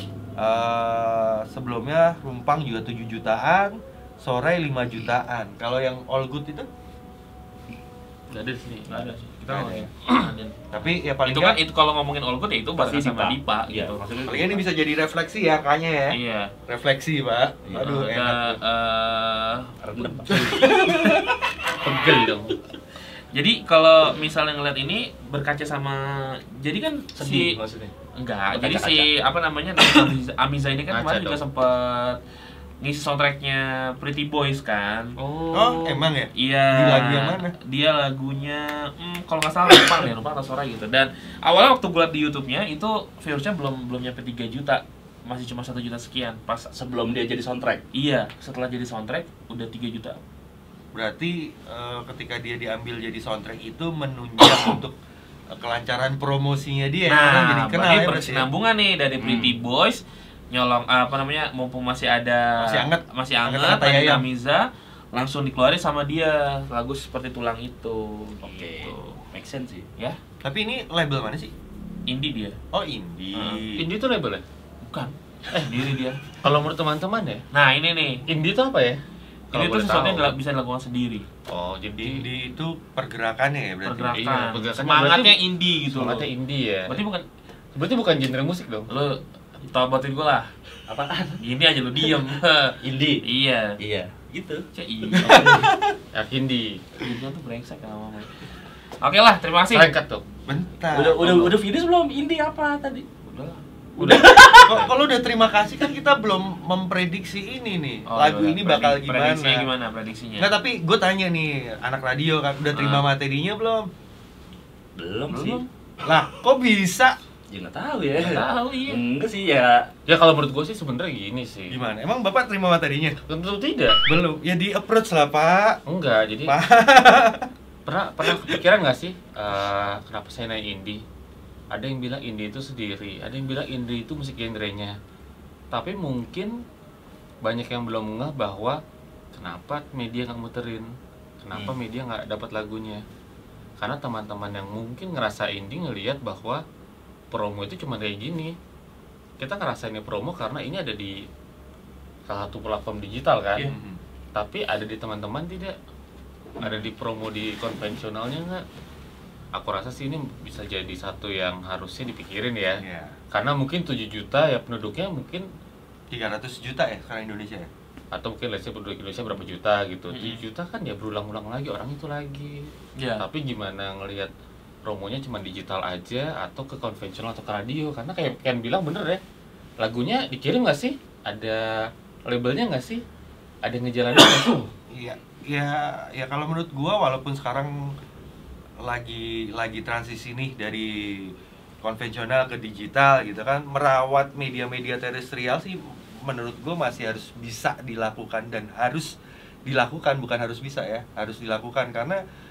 Eh, sebelumnya rumpang juga 7 jutaan sore 5 jutaan kalau yang all good itu Gak ada di sini. Nggak ada sih. Kita Nggak ada ngomongin. Nadine. tapi ya paling itu kan nggak- itu kalau ngomongin all good ya itu bahasa sama Dipa Iya, gitu. maksudnya paling nggak ini bisa jadi refleksi ya kayaknya ya Iya. refleksi pak aduh Nah, enak eh, rendem. Pegel dong. Jadi kalau misalnya ngeliat ini berkaca sama jadi kan si Sedih maksudnya. Enggak, Berkaca-kaca. jadi si apa namanya Amiza, Amiza ini kan Ngaca kemarin juga dong. sempet ngisi soundtracknya Pretty Boys kan. oh emang ya Iya. Di lagu yang mana? Dia lagunya hmm, kalau nggak salah lupa ya, lupa atau sore gitu. Dan awalnya waktu gue liat di YouTube-nya itu viewsnya belum belum nyampe 3 juta, masih cuma satu juta sekian. Pas Sebelum dia jadi soundtrack. iya, setelah jadi soundtrack udah 3 juta. berarti eh, ketika dia diambil jadi soundtrack itu menunjang untuk eh, kelancaran promosinya dia Iya, Orang nah, jadi kenal berarti ya, berarti ya. berkesinambungan nih dari Pretty Boys nyolong eh, apa namanya mumpung masih ada Masih anget. masih Anget anget, anget tadi ayam. Namiza langsung dikeluarin sama dia lagu seperti tulang itu Oke. gitu. Make sense sih. ya Tapi ini label mana sih? indie dia Oh indie. Ah, Indie itu label ya? bukan eh diri dia Kalau menurut teman-teman ya, nah ini nih indie itu apa ya? Kalau ini tuh boleh sesuatu yang tahu. dilak- bisa dilakukan sendiri Oh, jadi Indie itu pergerakannya ya berarti. pergerakan iya, pergerakannya semangatnya berarti- indie gitu loh Semangatnya indie ya. berarti bukan Berarti bukan genre musik dong. lo tobatin gue lah Apaan? gini aja lo diem Indie. iya Iya, gitu. Cek iya Ya indie. Dia tuh brengsek sama mamanya. kan Oke lah, terima kasih. Singkat tuh. Bentar. Udah udah udah finish belum? Indie apa tadi? Udah lah. Udah. Kok kalau udah terima kasih kan kita belum memprediksi ini nih. Oh, lagu udah. ini bakal Predi- gimana? Prediksinya gimana ya? prediksinya? Nggak, tapi gue tanya nih, anak radio kan udah terima Ah. materinya belum? Belum, Belum. sih. Lah, kok bisa? Ya nggak tahu ya. Nggak tahu, iya. Enggak sih ya. Ya kalau menurut gue sih sebenarnya gini sih. Gimana? Emang Bapak terima materinya? Tentu tidak. Belum. Ya di approach lah, Pak. Enggak, jadi Pak. pernah pernah kepikiran nggak sih eh, kenapa saya naik indie? Ada yang bilang indie itu sendiri, ada yang bilang indie itu musik genrenya. Tapi mungkin banyak yang belum ngeh bahwa kenapa media nggak muterin, kenapa Hmm. media nggak dapat lagunya. Karena teman-teman yang mungkin ngerasa indie ngelihat bahwa promo itu cuma kayak gini. Kita ngerasainnya promo karena ini ada di salah satu platform digital kan Iya. Hmm, tapi ada di teman-teman tidak ada di promo di konvensionalnya nggak aku rasa sih ini bisa jadi satu yang harusnya dipikirin ya Iya. karena mungkin 7 juta ya penduduknya mungkin 300 juta ya sekarang Indonesia ya? atau mungkin let's say penduduk Indonesia berapa juta gitu Mm-mm. 7 juta kan ya berulang-ulang lagi orang itu lagi Iya. tapi gimana ngelihat promonya cuma digital aja atau ke konvensional atau ke radio karena kayak kan bilang bener ya lagunya dikirim nggak sih ada labelnya nggak sih ada yang ngejalanin nggak sih? Oh. Iya, ya, ya kalau menurut gua walaupun sekarang lagi lagi transisi nih dari konvensional ke digital gitu kan, merawat media-media terestrial sih menurut gua masih harus bisa dilakukan dan harus dilakukan bukan harus bisa ya, harus dilakukan karena